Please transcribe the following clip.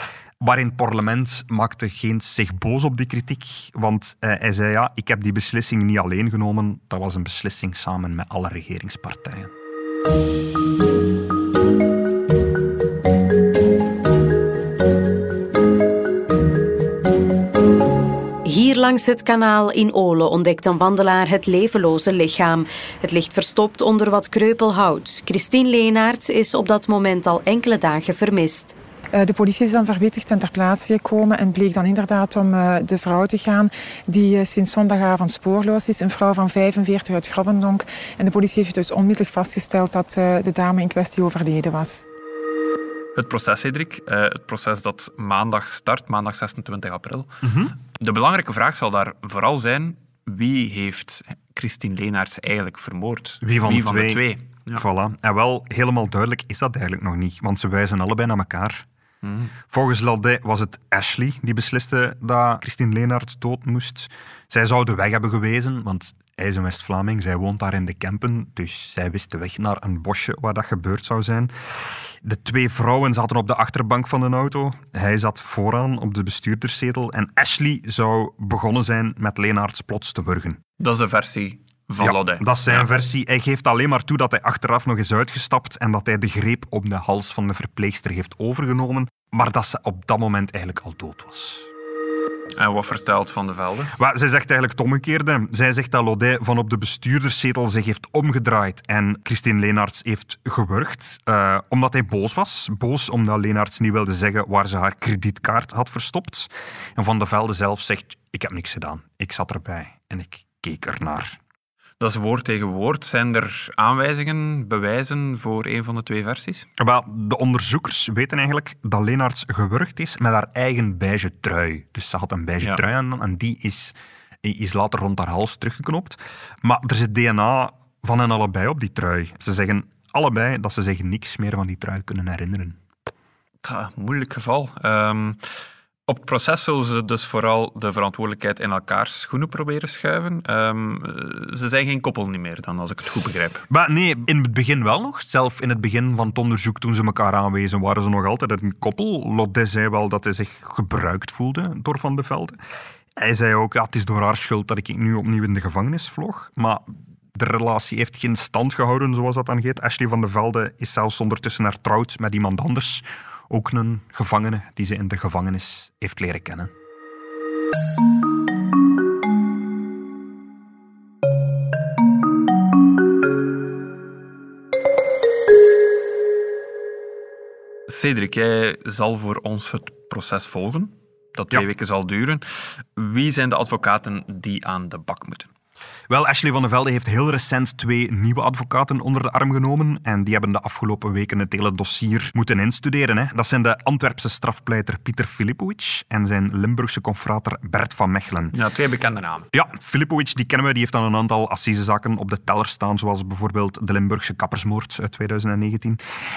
Waarin het parlement maakte geen zich boos op die kritiek, want eh, hij zei ja, ik heb die beslissing niet alleen genomen, dat was een beslissing samen met alle regeringspartijen. Hier langs het kanaal in Ole ontdekt een wandelaar het levenloze lichaam. Het ligt verstopt onder wat kreupelhout. Christine Leenaerts is op dat moment al enkele dagen vermist. Eh, De politie is dan verwittigd en ter plaatse gekomen en bleek dan inderdaad om eh, de vrouw te gaan die eh, sinds zondagavond spoorloos is. Een vrouw van 45 uit Grobbendonk. En de politie heeft dus onmiddellijk vastgesteld dat eh, de dame in kwestie overleden was. Het proces, Cedric. Eh, het proces dat maandag start, maandag 26 april. De belangrijke vraag zal daar vooral zijn, wie heeft Christine Leenaerts eigenlijk vermoord? Wie van de de twee? twee? Ja. Voilà. En wel, helemaal duidelijk is dat eigenlijk nog niet, want ze wijzen allebei naar elkaar. Volgens Laudet was het Ashley die besliste dat Christine Leenaerts dood moest. Zij zou de weg hebben gewezen, want hij is een West-Vlaming, zij woont daar in de Kempen, dus zij wist de weg naar een bosje waar dat gebeurd zou zijn. De twee vrouwen zaten op de achterbank van de auto. Hij zat vooraan op de bestuurderszetel en Ashley zou begonnen zijn met Leenaerts plots te wurgen. Dat is de versie van Ja, dat is zijn Ja. versie. Hij geeft alleen maar toe dat hij achteraf nog is uitgestapt en dat hij de greep op de hals van de verpleegster heeft overgenomen, maar dat ze op dat moment eigenlijk al dood was. En wat vertelt Van de Velde? Maar zij zegt eigenlijk het omgekeerde. Zij zegt dat Laudet van op de bestuurderszetel zich heeft omgedraaid en Christine Leenaerts heeft gewurgd, eh, omdat hij boos was. Boos omdat Leenaerts niet wilde zeggen waar ze haar kredietkaart had verstopt. En Van de Velde zelf zegt, ik heb niks gedaan. Ik zat erbij en ik keek ernaar. Dat is woord tegen woord. Zijn er aanwijzingen, bewijzen voor een van de twee versies? Wel, de onderzoekers weten eigenlijk dat Leenaerts gewurgd is met haar eigen beige trui. Dus ze had een beige Ja. trui aan en die is, is later rond haar hals teruggeknopt. Maar er zit DNA van hen allebei op die trui. Ze zeggen allebei dat ze zich niks meer van die trui kunnen herinneren. Ja, moeilijk geval. Ehm, op het proces zullen ze dus vooral de verantwoordelijkheid in elkaars schoenen proberen schuiven. Ehm, eh, ze zijn geen koppel niet meer, dan, als ik het goed begrijp. Maar nee, in het begin wel nog. Zelf in het begin van het onderzoek, toen ze elkaar aanwezen, waren ze nog altijd een koppel. Laudet zei wel dat hij zich gebruikt voelde door Van de Velde. Hij zei ook, ja, het is door haar schuld dat ik nu opnieuw in de gevangenis vloog. Maar de relatie heeft geen stand gehouden, zoals dat dan heet. Ashley van de Velde is zelfs ondertussen hertrouwd met iemand anders. Ook een gevangene die ze in de gevangenis heeft leren kennen. Cedric, jij zal voor ons het proces volgen. Dat twee Ja. weken zal duren. Wie zijn de advocaten die aan de bak moeten? Wel, Ashley van der Velde heeft heel recent twee nieuwe advocaten onder de arm genomen. En die hebben de afgelopen weken het hele dossier moeten instuderen. Hè. Dat zijn de Antwerpse strafpleiter Pieter Filipovic en zijn Limburgse confrater Bert van Mechelen. Ja, twee bekende namen. Ja, Filipovic, die kennen we, die heeft dan een aantal assisezaken op de teller staan, zoals bijvoorbeeld de Limburgse kappersmoord uit 2019.